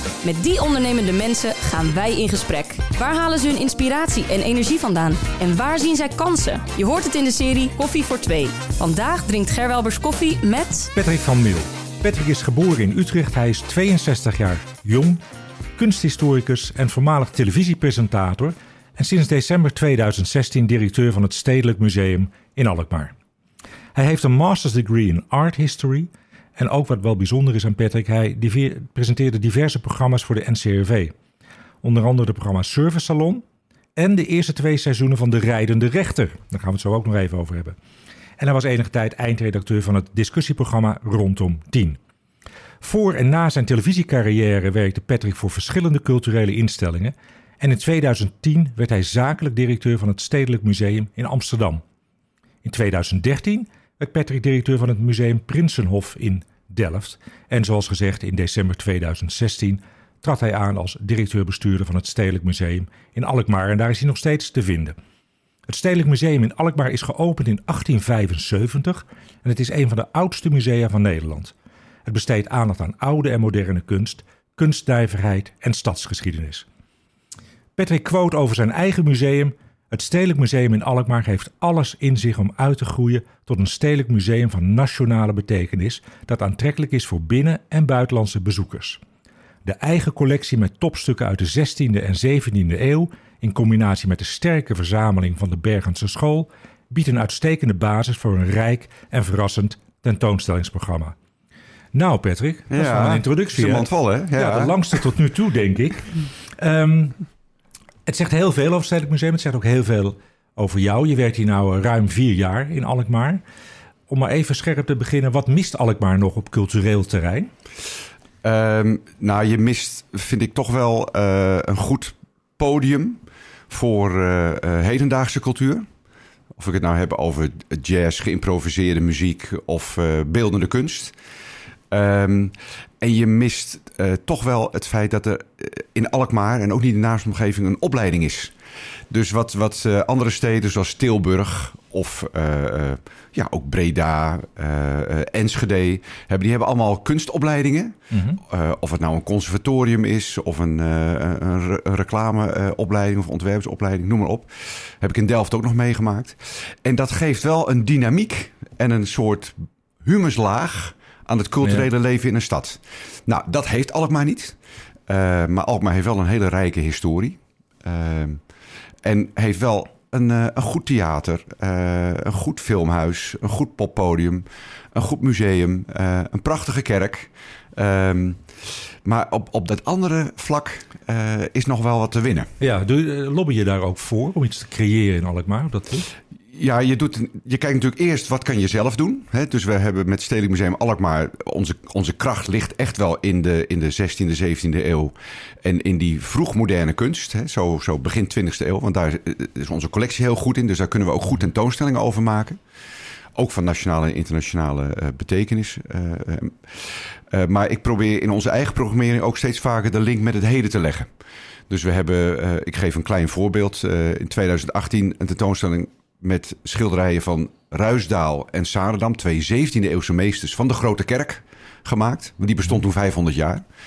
Met die ondernemende mensen gaan wij in gesprek. Waar halen ze hun inspiratie en energie vandaan? En waar zien zij kansen? Je hoort het in de serie Koffie voor Twee. Vandaag drinkt Gerwelbers koffie met... Patrick van Meel. Patrick is geboren in Utrecht. Hij is 62 jaar jong, kunsthistoricus en voormalig televisiepresentator. En sinds december 2016 directeur van het Stedelijk Museum in Alkmaar. Hij heeft een master's degree in art history. En ook wat wel bijzonder is aan Patrick, hij presenteerde diverse programma's voor de NCRV. Onder andere het programma Service Salon en de eerste twee seizoenen van De Rijdende Rechter. Daar gaan we het zo ook nog even over hebben. En hij was enige tijd eindredacteur van het discussieprogramma Rondom 10. Voor en na zijn televisiecarrière werkte Patrick voor verschillende culturele instellingen. En in 2010 werd hij zakelijk directeur van het Stedelijk Museum in Amsterdam. In 2013 Patrick directeur van het Museum Prinsenhof in Delft. En zoals gezegd, in december 2016 trad hij aan als directeur-bestuurder van het Stedelijk Museum in Alkmaar. En daar is hij nog steeds te vinden. Het Stedelijk Museum in Alkmaar is geopend in 1875 en het is een van de oudste musea van Nederland. Het besteedt aandacht aan oude en moderne kunst, kunstnijverheid en stadsgeschiedenis. Patrick quote over zijn eigen museum het Stedelijk Museum in Alkmaar heeft alles in zich om uit te groeien tot een stedelijk museum van nationale betekenis dat aantrekkelijk is voor binnen- en buitenlandse bezoekers. De eigen collectie met topstukken uit de 16e en 17e eeuw, in combinatie met de sterke verzameling van de Bergense School, biedt een uitstekende basis voor een rijk en verrassend tentoonstellingsprogramma. Nou, Patrick, dat is wel een introductie. Is vol, hè? Ja. ja. de langste tot nu toe, denk ik. Um, Het zegt heel veel over het Stedelijk Museum. Het zegt ook heel veel over jou. Je werkt hier nu ruim vier jaar in Alkmaar. Om maar even scherp te beginnen, wat mist Alkmaar nog op cultureel terrein? Um, nou, je mist, vind ik toch wel uh, een goed podium voor uh, hedendaagse cultuur. Of ik het nou heb over jazz, geïmproviseerde muziek of beeldende kunst. Um, en je mist uh, toch wel het feit dat er in Alkmaar en ook niet in de naastomgeving een opleiding is. Dus wat, wat uh, andere steden zoals Tilburg of uh, ja, ook Breda, Enschede hebben, die hebben allemaal kunstopleidingen. Mm -hmm. of het nou een conservatorium is of een, een, reclameopleiding of ontwerpersopleiding, noem maar op. Heb ik in Delft ook nog meegemaakt. En dat geeft wel een dynamiek en een soort humuslaag aan het culturele ja. leven in een stad. Nou, dat heeft Alkmaar niet. Uh, maar Alkmaar heeft wel een hele rijke historie. Uh, en heeft wel een, uh, een goed theater, een goed filmhuis, een goed poppodium, een goed museum, een prachtige kerk. Ehm, maar op, op dat andere vlak is nog wel wat te winnen. Ja, doe, lobby je daar ook voor om iets te creëren in Alkmaar? Dat ja, je, doet, je kijkt natuurlijk eerst wat kan je zelf doen. Hè? Dus we hebben met Stedelijk Museum Alkmaar... Onze, onze kracht ligt echt wel in de, in de 16e, 17e eeuw. En in die vroegmoderne kunst. Hè? Zo, zo begin 20e eeuw. Want daar is onze collectie heel goed in. Dus daar kunnen we ook goed tentoonstellingen over maken. Ook van nationale en internationale uh, betekenis. Uh, maar ik probeer in onze eigen programmering ook steeds vaker de link met het heden te leggen. Dus we hebben, ik geef een klein voorbeeld. in 2018 een tentoonstelling met schilderijen van Ruisdaal en Sarendam, twee 17e-eeuwse meesters van de Grote Kerk, gemaakt. Die bestond toen 500 jaar.